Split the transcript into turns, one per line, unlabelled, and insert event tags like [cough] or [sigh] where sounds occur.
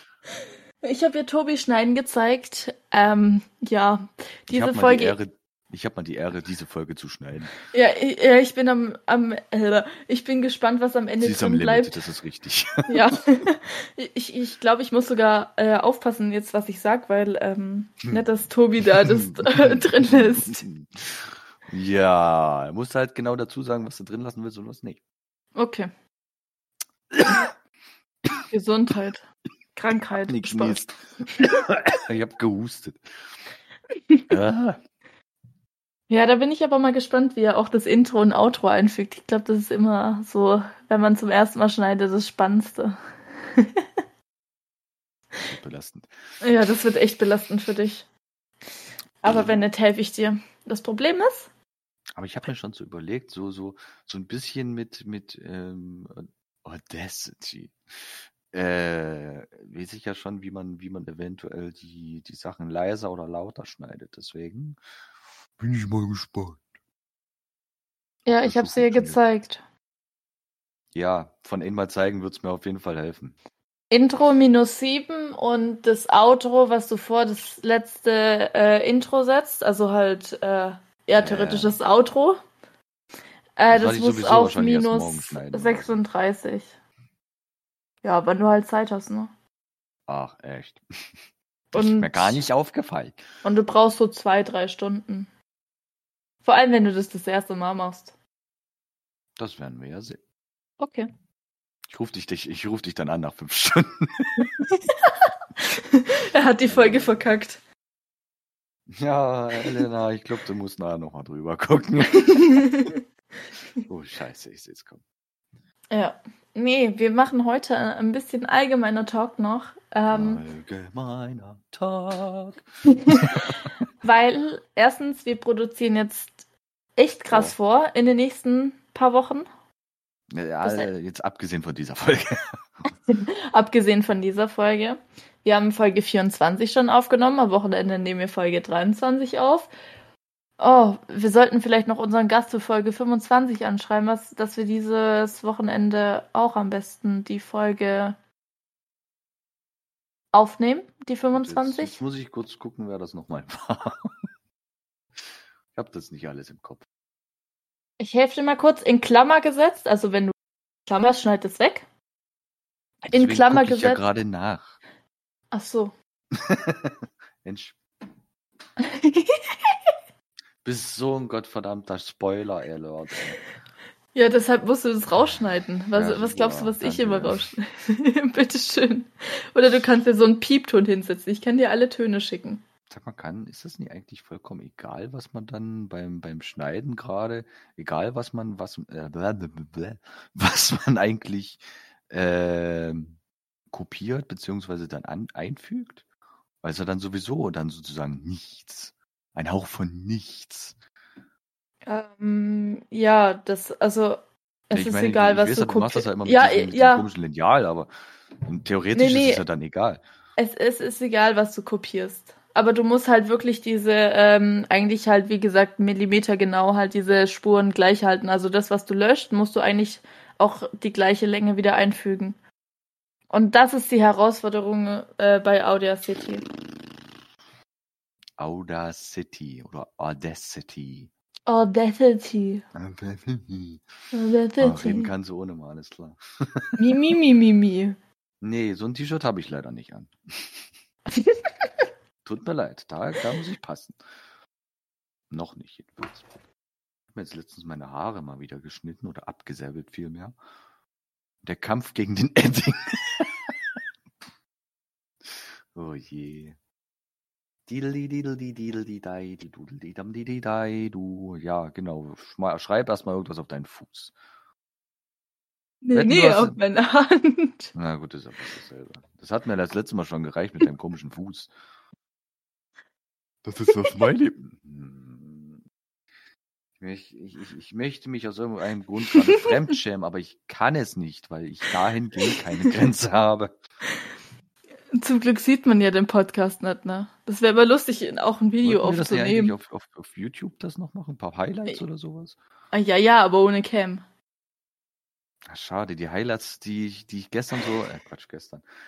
Ich habe ihr Tobi Schneiden gezeigt. Ähm, ja,
ich
diese
hab mal
Folge.
Die Ehre, ich habe mal die Ehre, diese Folge zu schneiden.
Ja, ich, ja, ich bin am, am äh, ich bin gespannt, was am Ende
Sie ist am
drin
Limit,
bleibt.
das ist
[laughs]
richtig.
Ja. Ich, ich glaube, ich muss sogar äh, aufpassen jetzt, was ich sag, weil ähm,
Hm.
nicht, dass Tobi
[laughs]
da das äh, drin lässt.
Ja, du musst halt genau dazu sagen, was du drin lassen willst und was nicht.
Okay. Gesundheit. Krankheit.
Nick
Spaß.
schmiest. [laughs] ich habe
[laughs]
gehustet. Ah,
Ja, da bin ich aber mal gespannt, wie er auch das Intro und Outro einfügt. Ich glaube, das ist immer so, wenn man zum ersten Mal schneidet, das Spannendste.
belastend.
Ja, das wird echt belastend für dich.
Also.
Aber wenn nicht, helfe ich dir. Das Problem ist,
Aber ich habe mir schon so überlegt, so so so ein bisschen mit mit ähm, Audacity. Äh, weiß ich ja schon, wie man wie man eventuell die die Sachen leiser oder lauter schneidet. Deswegen bin ich mal gespannt.
ja,
Das
ich habe es
ist
dir
gut, finde ich.
gezeigt.
Ja, von innen mal zeigen wird's mir auf jeden Fall helfen.
Intro minus 7 und das Outro, was du vor das letzte äh, Intro setzt, also halt äh, ja theoretisch
Ja.
das Outro. Äh,
Das
das
werde ich
muss
sowieso
auf
wahrscheinlich erst morgen
minus
schneiden.
36. Ja, aber nur halt Zeit hast, ne?
Ach, echt. Das ist
Und,
mir gar nicht aufgefallen.
und du brauchst so zwei, drei Stunden. Vor allem, wenn du das das erste Mal machst.
Das werden wir ja sehen.
Okay.
Ich rufe dich, dich, ich ruf dich dann an nach fünf [laughs] Stunden.
[laughs] er hat die
[laughs]
Folge verkackt.
Ja, Elena, ich glaube, du musst nachher nochmal drüber gucken.
ja,
Oh, Oh, scheiße, ich sehe es kommen.
Ja. Nee, wir machen heute ein bisschen allgemeiner Talk noch, ähm,
Allgemeiner Tag.
weil erstens, wir produzieren jetzt echt krass
Ja.
vor in den nächsten paar Wochen,
Ja,
Das-
äh, jetzt abgesehen von dieser Folge.
abgesehen von dieser Folge. Wir haben Folge 24 schon aufgenommen, am Wochenende nehmen wir Folge 23 auf. Oh, wir sollten vielleicht noch unseren Gast für Folge 25 anschreiben, was, dass wir dieses Wochenende auch am besten die Folge aufnehmen, die
Jetzt,
25.
jetzt muss ich kurz gucken, wer das nochmal war. Ich habe das nicht alles im Kopf.
Ich helfe dir mal kurz. In Klammer gesetzt, also wenn du Klammer schneid es weg. In
Deswegen
Klammer
guck ich ja
gesetzt.
gerade nach. [laughs]
Ach so. [laughs]
Mensch, bist so ein gottverdammter Spoiler-Alert. ey.
ja, deshalb musst du das rausschneiden. Was,
Ja,
was glaubst du,
super.
was ich
Danke,
immer
ja.
rausschneide? [laughs] Bitteschön. Oder du kannst dir so einen Piepton hinsetzen. Ich kann dir alle Töne schicken.
Sag mal, kann, ist das nicht eigentlich vollkommen egal, was man dann beim, beim Schneiden gerade, egal was man, was, äh, blablabla, [laughs] was man eigentlich ähm, kopiert, beziehungsweise dann an, einfügt? Weil es ja dann sowieso dann sozusagen nichts, ein Hauch von nichts.
Ähm, ja, das, also, es
Ich
ist
meine,
egal,
ich
was
weiß,
du
aber du machst das
kopierst.
ja immer mit,
ja,
diesem, mit diesem
ja,
komischen Lineal, aber ähm, theoretisch
Nee,
ist
nee.
es ja dann egal.
Es, es ist egal, was du kopierst. Aber du musst halt wirklich diese, ähm, eigentlich halt, wie gesagt, millimetergenau halt diese Spuren gleich halten. Also das, was du löscht, musst du eigentlich auch die gleiche Länge wieder einfügen. Und das ist die Herausforderung äh, bei Audacity.
Audacity oder Audacity.
Audacity.
Ach, reden
Audacity.
kannst du ohne mal, alles klar.
Mi, mi, mi, mi, mi.
Nee, so ein T-Shirt habe ich leider nicht an. Tut mir leid, da, da muss ich passen. Noch nicht jedenfalls. Ich habe jetzt letztens meine Haare mal wieder geschnitten oder abgesäbelt vielmehr. Der Kampf gegen den [laughs] Edding. oh je. Diddle-diddle-di-diddle-di-dai-di-doodle-di-dam-di-di-dai-du. Ja, genau. Schma- Schreib erstmal irgendwas auf deinen Fuß.
Nee,
Wetten, du
nee,
hast-
auf meine Hand.
Na gut, das ist ja fast dasselbe. Das hat mir das letzte Mal schon gereicht mit deinem komischen Fuß. Das ist auf mein Leben. [laughs] Ich, ich, ich, ich möchte mich aus irgendeinem Grund gerade fremdschämen, aber ich kann es nicht, weil ich dahingehend keine Grenze habe.
Zum Glück sieht man ja den Podcast nicht, ne? Das wäre aber lustig, auch ein [laughs] Video
Wollten wir das nicht eigentlich
aufzunehmen.
auf, auf, auf YouTube das noch machen? Ein paar Highlights
Ey.
oder sowas?
Ah, ja, ja, aber ohne Cam. [laughs]
Ach, schade, die Highlights, die ich, die ich gestern so, äh, Quatsch, gestern,